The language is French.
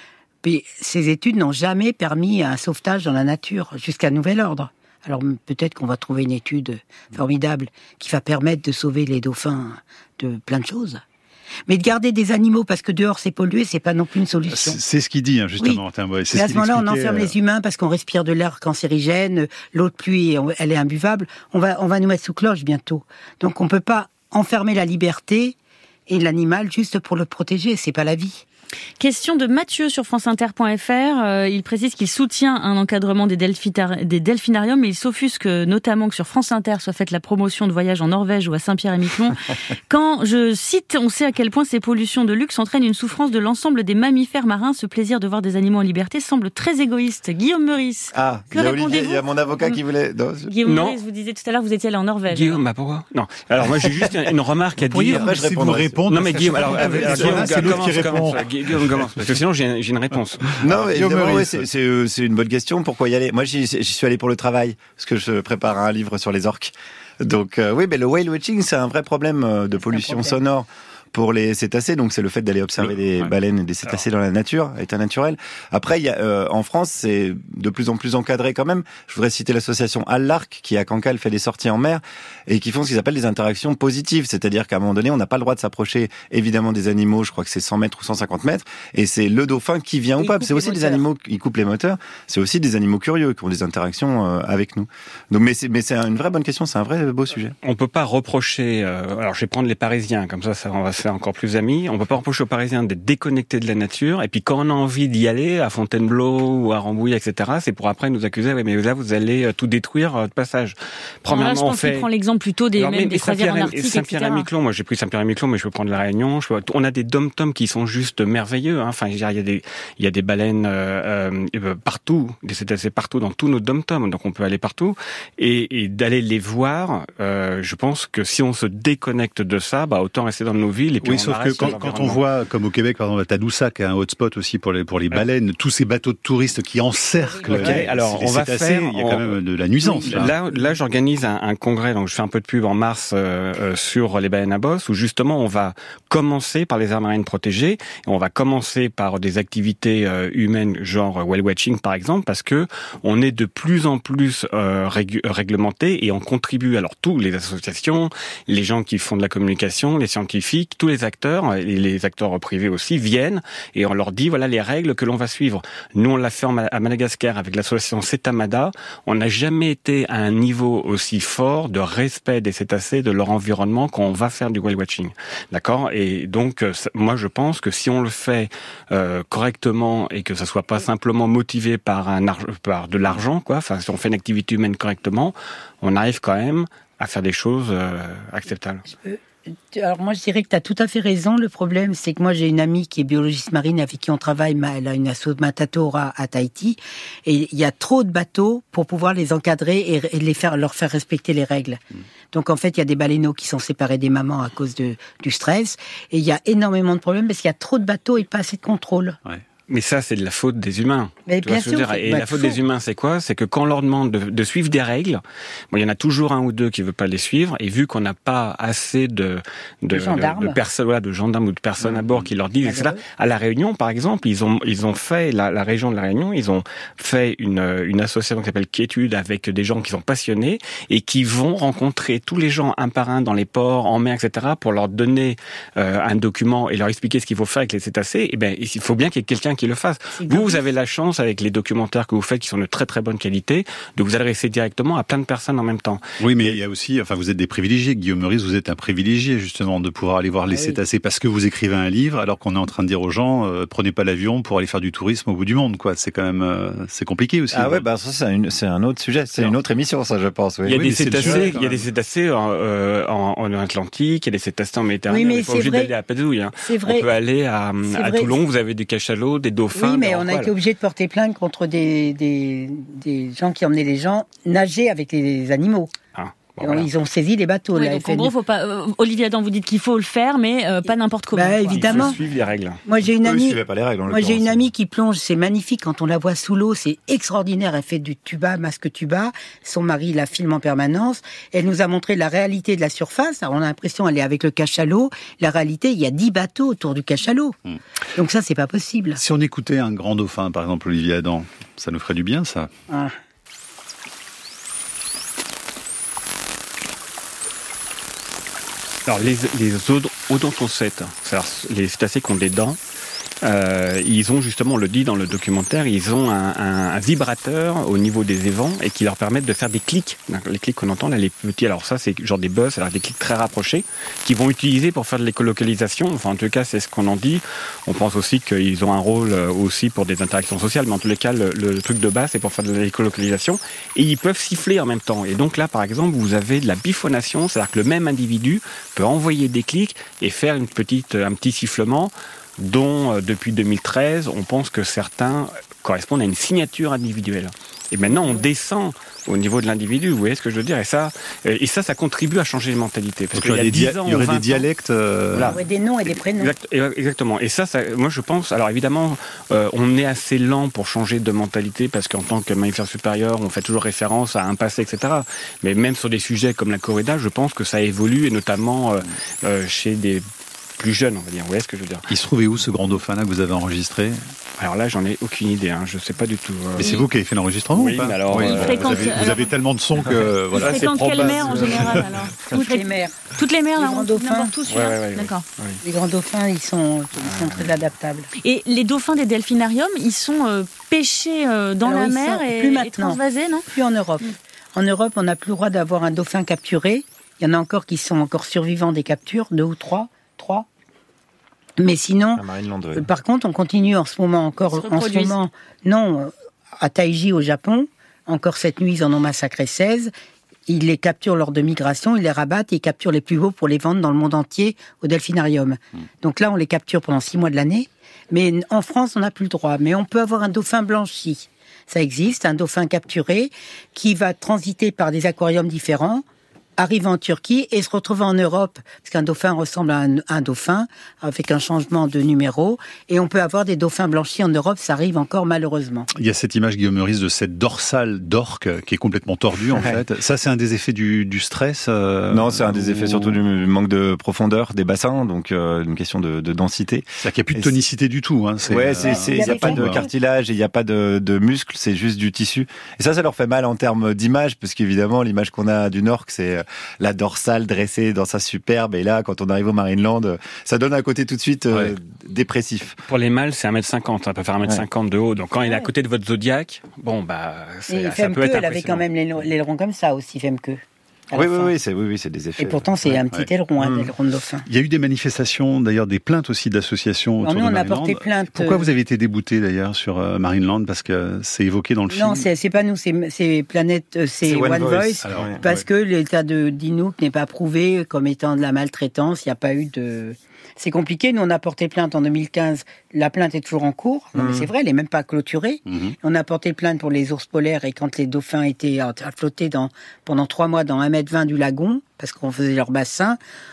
Mais ces études n'ont jamais permis un sauvetage dans la nature jusqu'à nouvel ordre. Alors peut-être qu'on va trouver une étude formidable qui va permettre de sauver les dauphins de plein de choses. Mais de garder des animaux parce que dehors c'est pollué, c'est pas non plus une solution. C'est ce qu'il dit hein, justement. Oui. à ce moment-là, on enferme les euh, humains parce qu'on respire de l'air cancérigène, l'eau de pluie, elle est imbuvable. On va, on va nous mettre sous cloche bientôt. Donc on peut pas enfermer la liberté et l'animal juste pour le protéger. C'est pas la vie. Question de Mathieu sur franceinter.fr. Euh, il précise qu'il soutient un encadrement des, des delphinariums, mais il s'offusque notamment que sur France Inter soit faite la promotion de voyages en Norvège ou à Saint-Pierre-et-Miquelon. Quand je cite, on sait à quel point ces pollutions de luxe entraînent une souffrance de l'ensemble des mammifères marins. Ce plaisir de voir des animaux en liberté semble très égoïste. Guillaume Meurice. Ah, que il y a mon avocat qui voulait. Non, Guillaume Meurice, vous disiez tout à l'heure, vous étiez allé en Norvège. Guillaume, bah pourquoi? Non. Alors moi j'ai juste une remarque à dire. Après, je réponds. Non mais Guillaume, alors, c'est l'autre qui répond. Guillaume commence, parce que sinon j'ai une réponse. Non, mais euh, c'est une bonne question. Pourquoi y aller? Moi, j'y suis allé pour le travail, parce que je prépare un livre sur les orques. Donc euh, oui, mais le whale watching, c'est un vrai problème euh, de pollution sonore pour les cétacés. Donc c'est le fait d'aller observer des baleines et des cétacés dans la nature, état naturel. Après, il y a, euh, en France, c'est de plus en plus encadré quand même. Je voudrais citer l'association Allarc qui à Cancale fait des sorties en mer et qui font ce qu'ils appellent des interactions positives. C'est-à-dire qu'à un moment donné, on n'a pas le droit de s'approcher évidemment des animaux. Je crois que c'est 100 mètres ou 150 mètres. Et c'est le dauphin qui vient ou pas. C'est aussi des animaux qui coupent les moteurs. C'est aussi des animaux curieux qui ont des interactions euh, avec nous. Donc, mais c'est mais c'est une vraie bonne question. C'est un vrai beau sujet. On peut pas reprocher. Euh, alors je vais prendre les Parisiens comme ça, ça on va encore plus amis. On peut pas reprocher aux Parisiens d'être déconnectés de la nature. Et puis quand on a envie d'y aller, à Fontainebleau ou à Rambouillet, etc., c'est pour après nous accuser, oui, mais là, vous allez euh, tout détruire euh, de passage. Premièrement, là, je pense on fait... prend l'exemple plutôt des, Alors, même, des croisières en Arctique, Saint-Pierre-et-Miquelon, moi j'ai pris Saint-Pierre-et-Miquelon, mais je peux prendre la Réunion. Je peux... On a des dom-toms qui sont juste merveilleux. Hein. Enfin, il y a des, il y a des baleines euh, euh, partout, des cétacés partout dans tous nos dom-toms, donc on peut aller partout. Et, et d'aller les voir, euh, je pense que si on se déconnecte de ça, bah autant rester dans nos villes et puis oui, sauf que quand, on voit, comme au Québec, par exemple, à Tadoussac, un hotspot aussi pour les, pour les baleines, tous ces bateaux de touristes qui encerclent. Okay, alors on va faire. Il y a quand même de la nuisance. là, là, j'organise un, un, congrès, donc je fais un peu de pub en mars euh, euh, sur les baleines à bosse, où justement on va commencer par les aires marines protégées, et on va commencer par des activités euh, humaines, genre whale watching par exemple, parce que on est de plus en plus euh, réglementé et on contribue. Alors tous les associations, les gens qui font de la communication, les scientifiques, tous les acteurs et les acteurs privés aussi viennent et on leur dit voilà les règles que l'on va suivre. Nous on l'a fait à Madagascar avec l'association Cetamada. On n'a jamais été à un niveau aussi fort de respect des cétacés, de leur environnement quand on va faire du whale watching. D'accord? Et donc euh, moi je pense que si on le fait euh, correctement et que ça soit pas simplement motivé par un par de l'argent quoi, enfin si on fait une activité humaine correctement, on arrive quand même à faire des choses euh, acceptables. Alors moi je dirais que tu as tout à fait raison. Le problème, c'est que moi j'ai une amie qui est biologiste marine avec qui on travaille. Elle a une asso de Matatora à Tahiti. Et il y a trop de bateaux pour pouvoir les encadrer et, les faire, leur faire respecter les règles. Mm. Donc en fait, il y a des baleineaux qui sont séparés des mamans à cause de, du stress. Et il y a énormément de problèmes parce qu'il y a trop de bateaux et pas assez de contrôle. Ouais. Mais ça, c'est de la faute des humains. Mais bien sûr, Et la faute des humains, c'est quoi? C'est que quand on leur demande de, de, suivre des règles, bon, il y en a toujours un ou deux qui veulent pas les suivre. Et vu qu'on n'a pas assez de de, gendarmes. de, personnes, voilà, de gendarmes ou de personnes à bord qui leur disent, etc. À la Réunion, par exemple, ils ont ils ont fait la, la région de la Réunion, ils ont fait une une association qui s'appelle Quiétude avec des gens qui sont passionnés et qui vont rencontrer tous les gens un par un dans les ports, en mer, etc. pour leur donner euh, un document et leur expliquer ce qu'il faut faire avec les cétacés. Et eh ben, il faut bien qu'il y ait quelqu'un qui le fasse. Vous, vous avez la chance, avec les documentaires que vous faites, qui sont de très très bonne qualité, de vous adresser directement à plein de personnes en même temps. Oui, mais il y a aussi, enfin, vous êtes des privilégiés. Guillaume Meurice, vous êtes un privilégié, justement, de pouvoir aller voir les ah cétacés parce que vous écrivez un livre, alors qu'on est en train de dire aux gens, euh, prenez pas l'avion pour aller faire du tourisme au bout du monde, quoi. C'est quand même, euh, c'est compliqué aussi. Ah ouais, bah ça, c'est un autre sujet. C'est une autre émission, ça, je pense. Il y a des cétacés, il y a des cétacés euh, en, en, Atlantique, il y a des cétacés en Méditerranée. Oui, mais c'est vrai. D'aller à Padouille, hein. On peut aller à, à Toulon, vous avez des cachalots, des dauphins. Oui, mais on a été obligé de porter plainte contre des, des, des gens qui emmenaient les gens nager avec les animaux. Ils ont saisi les bateaux. Oui, donc en gros, faut pas. Euh, Olivier Adam, vous dites qu'il faut le faire, mais euh, pas n'importe comment. Bah, évidemment. Il faut suivre les règles. Moi, j'ai une amie. Pas les règles, moi, j'ai une amie qui plonge. C'est magnifique quand on la voit sous l'eau. C'est extraordinaire. Elle fait du tuba, masque tuba. Son mari la filme en permanence. Elle nous a montré la réalité de la surface. Alors, on a l'impression elle est avec le cachalot. La réalité, il y a dix bateaux autour du cachalot. Hmm. Donc ça, c'est pas possible. Si on écoutait un grand dauphin, par exemple Olivier Adam, ça nous ferait du bien, ça. Ah. Alors les, les odontocètes, c'est-à-dire les cétacés qui ont des dents, euh, ils ont justement, on le dit dans le documentaire, ils ont un, un, vibrateur au niveau des évents et qui leur permettent de faire des clics. Les clics qu'on entend là, les petits, alors ça c'est genre des buzz, alors des clics très rapprochés, qui vont utiliser pour faire de l'écolocalisation. Enfin en tout cas c'est ce qu'on en dit. On pense aussi qu'ils ont un rôle euh, aussi pour des interactions sociales, mais en tous les cas le, le truc de base c'est pour faire de l'écolocalisation. Et ils peuvent siffler en même temps. Et donc là par exemple vous avez de la biphonation, c'est-à-dire que le même individu peut envoyer des clics et faire une petite, un petit sifflement dont euh, depuis 2013, on pense que certains correspondent à une signature individuelle. Et maintenant, on descend au niveau de l'individu, vous voyez ce que je veux dire Et ça, euh, et ça, ça contribue à changer les mentalités. Parce qu'il y, a il y aurait des dialectes. Euh... Voilà. des noms et des prénoms. exactement. Et ça, ça, moi, je pense. Alors évidemment, euh, on est assez lent pour changer de mentalité parce qu'en tant que mammifère supérieur, on fait toujours référence à un passé, etc. Mais même sur des sujets comme la corrida, je pense que ça évolue, et notamment euh, chez des plus jeune, on va dire. Vous voyez ce que je veux dire Il se trouvait où ce grand dauphin là que vous avez enregistré Alors là, j'en ai aucune idée. Hein. Je sais pas du tout. Euh. Mais c'est vous qui avez fait l'enregistrement Oui, ou pas alors, oui, euh, vous, avez, tellement de sons que voilà. C'est quelle mer en général alors Toutes les mers. Toutes les mers, les grands dauphins. Tous, D'accord. Les grands dauphins, ils sont, ils sont très adaptables. Et les dauphins des delphinariums, ils sont euh, pêchés dans la mer et, plus maintenant. transvasés, non Plus en Europe. En Europe, on n'a plus le droit d'avoir un dauphin capturé. Il y en a encore qui sont encore survivants des captures, deux ou. Trois. Mais sinon, euh, par contre, on continue en ce moment encore, en ce moment, non, euh, à Taiji au Japon, encore cette nuit, ils en ont massacré 16. Ils les capturent lors de migration, ils les rabattent et ils capturent les plus beaux pour les vendre dans le monde entier au delphinarium. Hmm. Donc là, on les capture pendant six mois de l'année. Mais en France, on n'a plus le droit. Mais on peut avoir un dauphin blanchi. Ça existe, un dauphin capturé qui va transiter par des aquariums différents arrive en Turquie et se retrouve en Europe, parce qu'un dauphin ressemble à un, dauphin, avec un changement de numéro, et on peut avoir des dauphins blanchis en Europe, ça arrive encore malheureusement. Il y a cette image, Guillaume Meurice, de cette dorsale d'orque qui est complètement tordue en fait. Ça, c'est un des effets du, stress euh, Non, c'est un des effets surtout du manque de profondeur des bassins, donc euh, une question de, densité. C'est-à-dire qu'il n'y a plus de tonicité du tout. Hein, ouais, il n'y a, pas de cartilage, il n'y a pas de, de muscles, c'est juste du tissu. Et ça, ça leur fait mal en termes d'image, parce qu'évidemment, l'image qu'on a d'une orque, c'est la dorsale dressée dans sa superbe. Et là, quand on arrive au Marineland, ça donne un côté tout de suite euh, dépressif. Pour les mâles, c'est 1m50. Ça peut faire 1m50 de haut. Donc quand il est à côté de votre zodiaque, bon, bah, ça peut être Elle avait quand même l'aileron comme ça aussi, Femke. Oui, oui, oui, c'est oui, oui, des effets. Et pourtant, c'est un petit aileron, un mmh. aileron de dauphin. Il y a eu des manifestations, d'ailleurs des plaintes aussi d'associations autour nous, on a porté plainte. Pourquoi vous avez été débouté d'ailleurs sur Marineland? Parce que c'est évoqué dans le film. Non, c'est pas nous, c'est Planète, c'est One, Voice, parce que l'état de d'Inouk n'est pas prouvé comme étant de la maltraitance. Il n'y a pas eu de c'est compliqué. Nous, on a porté plainte en 2015. La plainte est toujours en cours. Non, mais mhm. c'est vrai, elle n'est même pas clôturée. Mhm. On a porté plainte pour les ours polaires et quand les dauphins étaient à flotter dans, pendant trois mois dans 1m20 du lagon, parce qu'on faisait leur bassin,